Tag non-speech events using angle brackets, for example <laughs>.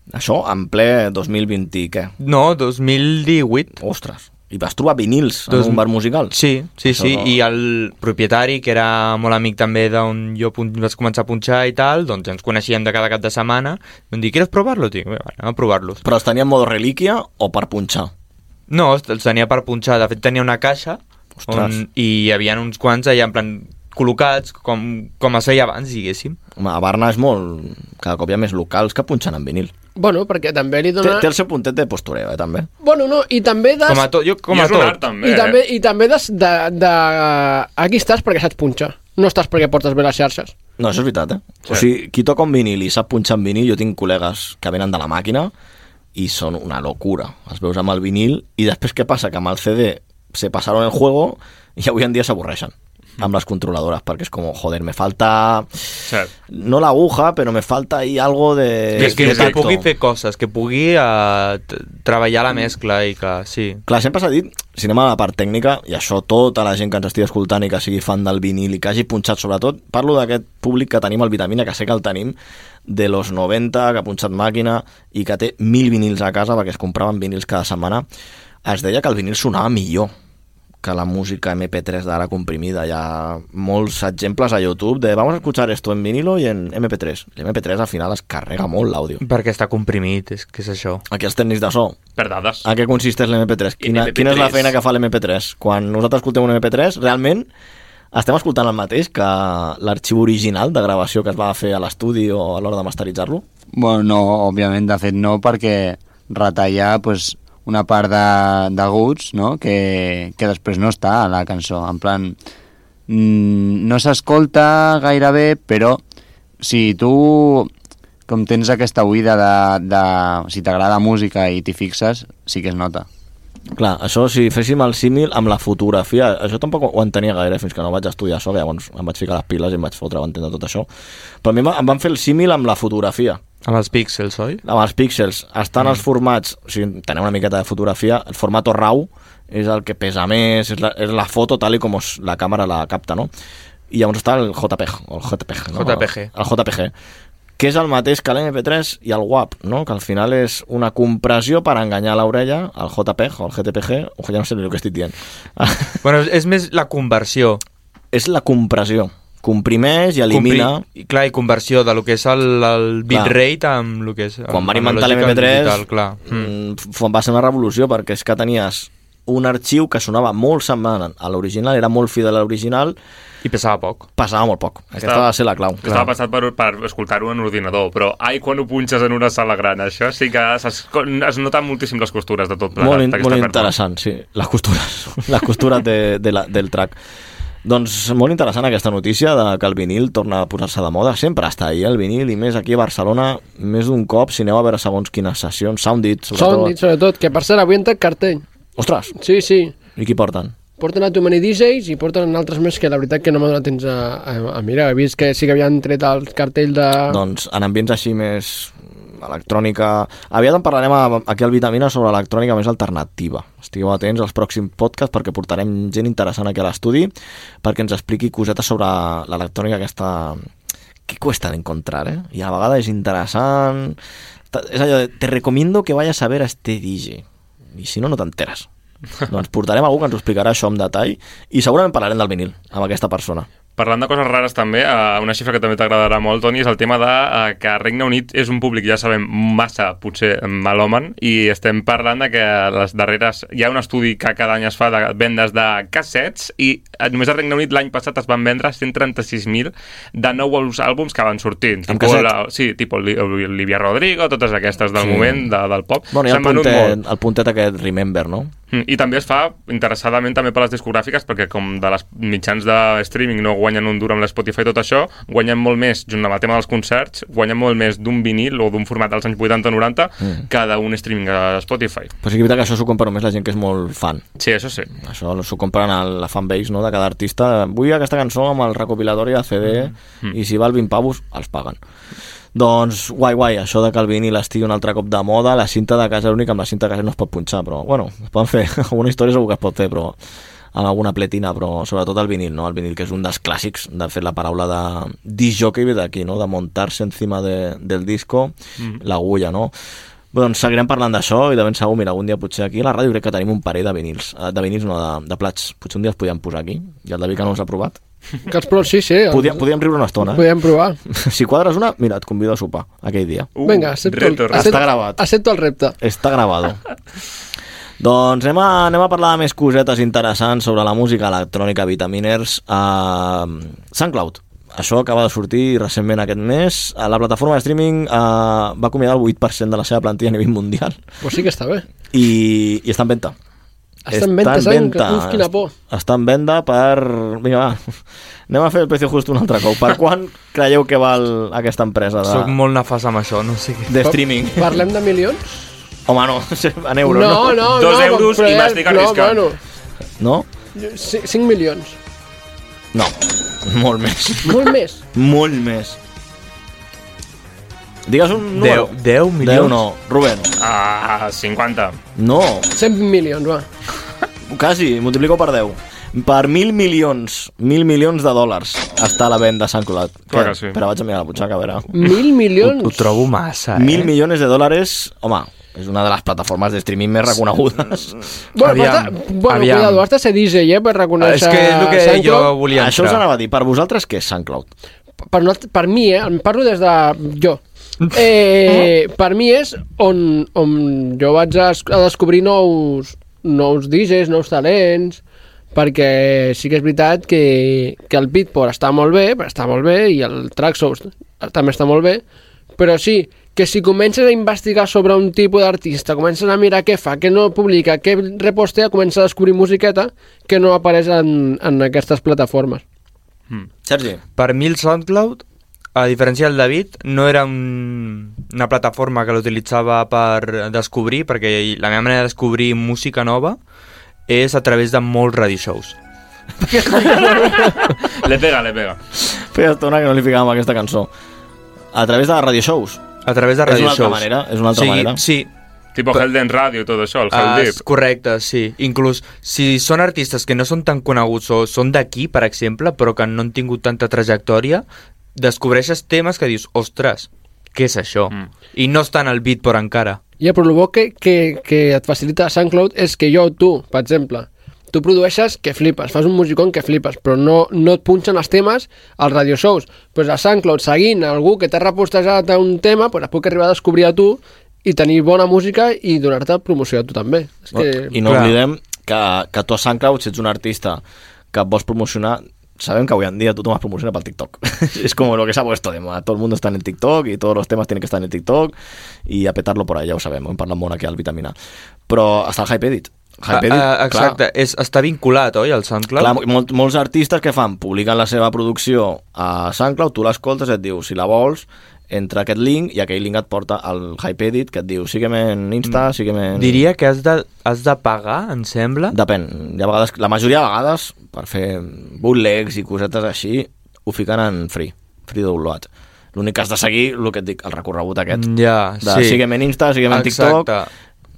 Això en ple 2020 i què? No, 2018. Ostres. I vas trobar vinils en un bar musical? Sí, sí, Això sí. no- I el propietari, que era molt amic també d'on jo pun- vaig començar a punxar i tal, doncs ens coneixíem de cada cap de setmana. Vam dir, ¿quieres provar-lo? Dic, "Bé, vale, anem a provar-lo. Però els tenia en modo relíquia o per punxar? No, els tenia per punxar. De fet, tenia una caixa Ostres. i hi havia uns quants allà en plan col·locats, com, com es feia abans, diguéssim. Home, a Barna és molt... Cada cop hi ha més locals que punxen en vinil. Bueno, perquè també li Té, dona... té el seu puntet de postureo, eh, també. Bueno, no, i també des... Com a tot, jo- com I a és un tot. art, també, I eh? també, i també des de, de... eh, Aquí estàs perquè saps punxar. No estàs perquè portes bé les xarxes. No, això és veritat, eh? Sí. O sigui, qui toca un vinil i sap punxar en vinil, jo tinc col·legues que venen de la màquina i són una locura. Els veus amb el vinil i després què passa? Que amb el CD se passaron el juego i avui en dia s'avorreixen amb les controladores, perquè és com, joder, me falta... Cert. No l'aguja, però me falta ahí algo de... que, que, de que tacto. pugui fer coses, que pugui eh, t- treballar la mescla i que sí. Clar, sempre s'ha dit, si anem a la part tècnica, i això tota la gent que ens estigui escoltant i que sigui fan del vinil i que hagi punxat sobretot, parlo d'aquest públic que tenim al Vitamina, que sé que el tenim, de los 90, que ha punxat màquina i que té mil vinils a casa perquè es compraven vinils cada setmana, es deia que el vinil sonava millor que la música MP3 d'ara comprimida. Hi ha molts exemples a YouTube de vamos a escuchar esto en vinilo i en MP3. L'MP3 al final es carrega molt l'àudio. Perquè està comprimit, és que és això. Aquí els tècnics de so Per dades. a què consisteix l'MP3? Quina, MP3. quina és la feina que fa l'MP3? Quan nosaltres escoltem un MP3, realment estem escoltant el mateix que l'arxiu original de gravació que es va fer a l'estudi o a l'hora de masteritzar-lo? Bueno, no, òbviament, de fet no, perquè retallar pues, una part de- d'aguts no? que, que després no està a la cançó. En plan, mm, no s'escolta gaire bé, però si tu com tens aquesta oïda de, de si t'agrada música i t'hi fixes, sí que es nota. Clar, això si féssim el símil amb la fotografia, això tampoc ho entenia gaire fins que no vaig estudiar això, que llavors em vaig ficar les piles i em vaig fotre, va entendre tot això. Però a mi em va- em van fer el símil amb la fotografia. Amb els píxels, oi? amb els píxels estan els formats, o sigui, tenim una miqueta de fotografia, el format RAW és el que pesa més, és la, és la foto tal i com es, la càmera la capta, no? I llavors està el JPG, o el JPG, no? JPG. El, el JPG, que és el mateix que l'MP3 i el WAP, no? Que al final és una compressió per enganyar l'orella, el JPG o el GTPG, o ja no sé ni el que estic dient. <laughs> Bueno, és, és més la conversió. És la compressió. Comprimeix i elimina... Compri... I, clar, i conversió de lo que és el, el Clar. bitrate amb lo que és... quan van amb la inventar lògica l'MP3 digital, clar. mm, Mm. va ser una revolució perquè és que tenies un arxiu que sonava molt semblant a l'original, era molt fidel a l'original i pesava poc. Pesava molt poc. Aquesta va ser la clau. Estava passat per, per escoltar-ho en ordinador, però ai, quan ho punxes en una sala gran, això sí que es, es noten moltíssim les costures de tot plegat. molt, in, d'aquesta molt performance. interessant, sí. Les costures, <laughs> les costures de, de la, del track. Doncs molt interessant aquesta notícia de que el vinil torna a posar-se de moda. Sempre està ahí el vinil i més aquí a Barcelona més d'un cop si aneu a veure segons quines sessions. Soundit, sobretot. Sound, sobretot, que per cert, avui han tret cartell. Ostres! Sí, sí. I qui porten? Porten a Too Many DJs i porten altres més que la veritat que no m'ha donat temps a, a, a mirar. He vist que sí que havien tret el cartell de... doncs en ambients així més electrònica... Aviat en parlarem a- aquí al Vitamina sobre l'electrònica més alternativa. Estigueu atents als pròxims podcasts perquè portarem gent interessant aquí a l'estudi perquè ens expliqui cosetes sobre l'electrònica aquesta... Que cuesta de encontrar, eh? I a la vegada és interessant... Ta- És allò de, te recomiendo que vayas a ver a este DJ. I si no, no t'enteres. doncs portarem algú que ens ho explicarà això en detall i segurament parlarem del vinil amb aquesta persona. Parlant de coses rares també, eh, una xifra que també t'agradarà molt, Toni, és el tema de eh, que Regne Unit és un públic, ja sabem, massa, potser malhomen, i estem parlant de que les darreres... Hi ha un estudi que cada any es fa de vendes de cassets i eh, només al Regne Unit l'any passat es van vendre 136.000 de nous àlbums que van sortint. Amb Tipo casset? la, sí, tipus Li- Olivia Rodrigo, totes aquestes del Sí. sí. moment, de, del pop. Bueno, i el S'han venut puntet, molt. el puntet aquest Remember, no? Mm, I també es fa interessadament també per les discogràfiques, perquè com de les mitjans de streaming no guanyen un duro amb l'Spotify i tot això, guanyen molt més, junt amb el tema dels concerts, guanyen molt més d'un vinil o d'un format dels anys 80-90 Mm. mm. que d'un streaming a Spotify. Però sí que és veritat que això s'ho compra només la gent que és molt fan. Sí, això sí. Això s'ho compren a la fanbase no? de cada artista. Vull aquesta cançó amb el recopilatori de CD mm. i si val 20 pavos, els paguen. Doncs guai, guai, això de que el vinil estigui un altre cop de moda, <laughs> la cinta de casa única amb la cinta de casa no es pot punxar, però bueno, es poden fer, alguna història segur que es pot fer, però amb alguna pletina, però sobretot el vinil, no? El vinil, que és un dels clàssics, de fet, la paraula de disc jockey ve d'aquí, no? De montar-se encima de, del disco, Mhm. l'agulla, no? Bé, doncs seguirem parlant d'això i de ben segur, mira, algun dia potser aquí a la ràdio crec que tenim un parell de vinils, eh, de vinils no, de, de plats. Potser un dia els podíem posar aquí, i el David que no els ha provat. Que els pro... Sí, sí. els- Podíem, podíem riure una estona, eh? <laughs> Podíem provar. Si quadres una, mira, et convido a sopar aquell dia. Uh, Vinga, accepto, el- accepto, Uh, Està gravat. accepto el repte. Està <laughs> gravado. doncs anem a, anem a parlar de més cosetes interessants sobre la música electrònica Vitaminers a um, SoundCloud. Això acaba de sortir recentment aquest mes. Eh, La plataforma de streaming eh, va acomiadar el 8% de la seva plantilla a nivell mundial Pues sí que està bé. eh? i, i està en venda. Està en Està venda, en sang, que- venda. uf, quina por. Està en venda per... Vinga, va, anem a fer el precio just un altre cop. Per quan creieu que val aquesta empresa de, Soc molt nefas amb això, no sé què. de streaming? Parlem de milions? Home, no, <laughs> en euros. No, no, no, però ja- no, bueno, No? ci- 5 milions. No. Molt més. Molt més. Molt més. Digues un número. 10, 10 milions? 10 no, Rubén. Ah, 50. No, 100 milions, va. quasi, multiplico per 10. Per mil milions, mil milions de dòlars està a la venda a Sant Colat. Clar que Què? sí. Espera, vaig a mirar la butxaca, a veure. Mil milions? Ho trobo massa, eh? Mil milions de dòlars, home, és una de les plataformes de streaming més reconegudes. Bueno, aviam, bueno cuidado, has de ser DJ, eh, per reconèixer... SoundCloud. Això us anava a dir, per vosaltres què és SoundCloud? per, no, per mi, eh, em parlo des de jo. Eh, per mi és on, on jo vaig a, es- a descobrir nous, nous DJs, nous talents, perquè sí que és veritat que, que el Beatport està molt bé, està molt bé, i el Traxos també està molt bé, però sí, que si comences a investigar sobre un tipus d'artista, comences a mirar què fa, què no publica, què repostea, comences a descobrir musiqueta que no apareix en, en aquestes plataformes. Mm. Sergi. Per mi el SoundCloud, a diferència del David, no era un, una plataforma que l'utilitzava per descobrir, perquè la meva manera de descobrir música nova és a través de molts radio shows. Le pega, le pega. Feia estona que no li ficàvem aquesta cançó. A través de radio shows. A través de radio és una altra shows. manera, és una altra o sigui, manera. Sí. Tipo Pe- Helden Radio, tot això, el Ah, Hell és correcte, sí. Inclús, si són artistes que no són tan coneguts o són d'aquí, per exemple, però que no han tingut tanta trajectòria, descobreixes temes que dius, ostres, què és això? Mm. I no estan al beat, però encara. Ja, però el bo que, que, que et facilita SoundCloud és que jo, tu, per exemple, tu produeixes que flipes, fas un musicón que flipes, però no, no et punxen els temes als radioshows. Doncs pues a SoundCloud, seguint algú que t'ha repostejat a un tema, pues et puc arribar a descobrir a tu i tenir bona música i donar-te promoció a tu també. És que... I no Clar. oblidem que, que tu a SoundCloud, si ets un artista que et vols promocionar, sabem que avui en dia tothom es promociona pel TikTok. <laughs> es como lo que se ha puesto de moda. Todo el mundo está en el TikTok y todos los temas tienen que estar en el TikTok y a petarlo por ahí, ja ho sabem. Hem parlat molt aquí al Vitamina. Però està el Hype Edit. Hype Edit, Ah, ah, clar, exacte, és, està vinculat, oi, al SoundCloud? Clar, mol, molts artistes que fan, publiquen la seva producció a SoundCloud, tu l'escoltes i et diu, si la vols, entra a aquest link i aquell link et porta al Hype Edit que et diu, sigue'm en Insta, sigue'm en... Mm. Diria que has de, has de pagar, em sembla. Depèn. Hi ha vegades, la majoria de vegades, per fer bootlegs i cosetes així, ho fiquen en free, free download. L'únic que has de seguir, el que et dic, el recorregut aquest. Mm, Ja, de, sí. Siguem en Insta, siguem en TikTok... Exacte.